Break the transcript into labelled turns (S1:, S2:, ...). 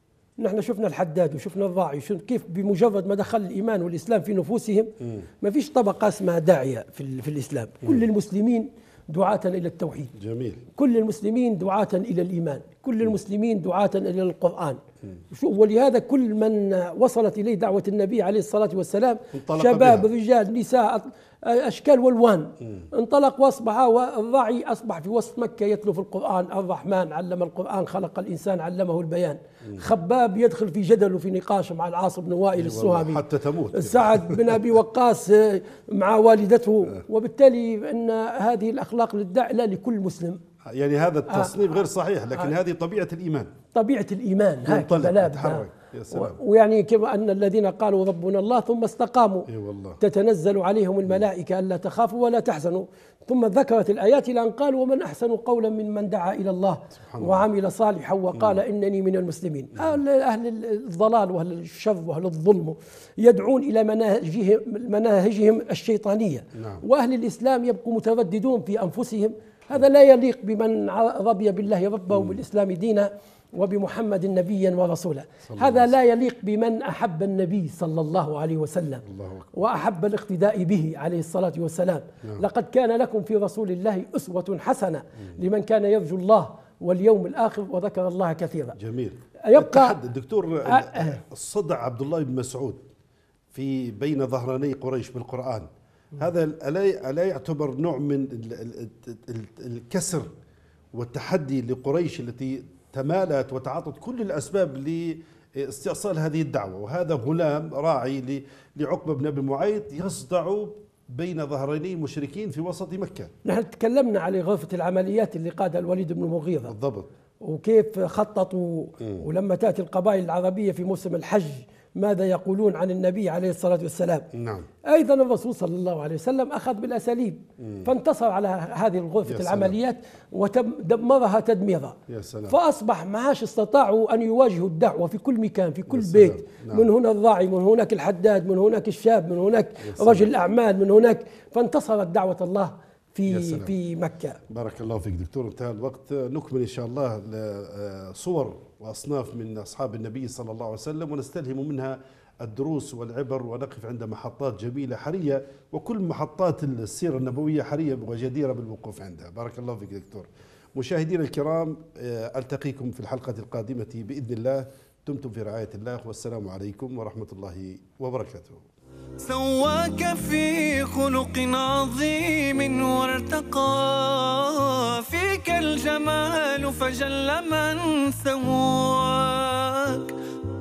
S1: نحن شفنا الحداد وشفنا الراعي وشفنا كيف بمجرد ما دخل الإيمان والإسلام في نفوسهم ما فيش طبقة اسمها داعية في, في الإسلام. كل المسلمين دعاة إلى التوحيد.
S2: جميل.
S1: كل المسلمين دعاة إلى الإيمان. كل المسلمين دعاة إلى القرآن. ولهذا كل من وصلت إليه دعوة النبي عليه الصلاة والسلام شباب
S2: بها.
S1: رجال نساء أشكال والوان. انطلق وأصبح والراعي أصبح في وسط مكة يتلو في القرآن الرحمن علم القرآن خلق الإنسان علمه البيان. خباب يدخل في جدل وفي نقاش مع العاص بن وائل السهمي
S2: حتى تموت.
S1: سعد بن أبي وقاص آه، مع والدته. وبالتالي إن هذه الأخلاق للداعي لا لكل مسلم.
S2: يعني هذا التصنيف غير صحيح لكن هذه طبيعة الإيمان.
S1: طبيعة الإيمان. هكذا لا
S2: يتحرك. يا سلام.
S1: ويعني كما أن الذين قالوا ربنا الله ثم استقاموا.
S2: والله.
S1: تتنزل عليهم الملائكة ألا تخافوا ولا تحزنوا. ثم ذكرت الآيات إلى أن قالوا ومن أحسن قولا ممن دعا إلى الله. وعمل صالحا وقال إنني من المسلمين. أهل, أهل الضلال وأهل الشر وأهل الظلم يدعون إلى مناهجهم, مناهجهم الشيطانية.
S2: نعم.
S1: وأهل الإسلام يبقوا مترددون في أنفسهم. هذا لا يليق بمن رضي بالله ربا وبالإسلام دينا. وبمحمد نبيا ورسولا. هذا لا يليق بمن أحب النبي صلى الله عليه وسلم
S2: الله
S1: وأحب الاقتداء به عليه الصلاة والسلام.
S2: نعم.
S1: لقد كان لكم في رسول الله أسوة حسنة لمن كان يرجو الله واليوم الآخر وذكر الله كثيرا.
S2: جميل.
S1: يبقى-
S2: الدكتور
S1: آه، آه.
S2: الصدع عبد الله بن مسعود في بين ظهراني قريش بالقرآن. هذا ألا يعتبر نوع من ال- ال- ال- الكسر والتحدي لقريش التي تمالت وتعاطت كل الأسباب لاستئصال هذه الدعوة. وهذا غلام راعي لعقبة بن أبي معيط يصدع بين ظهراني المشركين في وسط مكة.
S1: نحن تكلمنا على غرفة العمليات اللي قادها الوليد بن المغيره
S2: بالضبط.
S1: وكيف خططوا ولما تأتي القبائل العربية في موسم الحج ماذا يقولون عن النبي عليه الصلاة والسلام
S2: نعم
S1: أيضا الرسول صلى الله عليه وسلم أخذ بالأساليب فانتصر على هذه
S2: سلام.
S1: العمليات ودمرها تدميرا فأصبح ما عادش استطاعوا أن يواجهوا الدعوة في كل مكان في كل. بيت
S2: نعم.
S1: من هنا الراعي من هناك الحداد من هناك الشاب من هناك. رجل الأعمال من هناك فانتصرت دعوة الله في. في مكة.
S2: بارك الله فيك دكتور انتهى الوقت. نكمل إن شاء الله ل- صور وأصناف من أصحاب النبي صلى الله عليه وسلم ونستلهم منها الدروس والعبر ونقف عند محطات جميلة حرية وكل محطات السيرة النبوية حرية وجديرة بالوقوف عندها. بارك الله فيك دكتور. مشاهدينا الكرام آه، ألتقيكم في الحلقة القادمة بإذن الله. دمتم في رعاية الله والسلام عليكم ورحمة الله وبركاته.
S3: سواك في خلق عظيم وارتقى فيك الجمال فجل من سواك.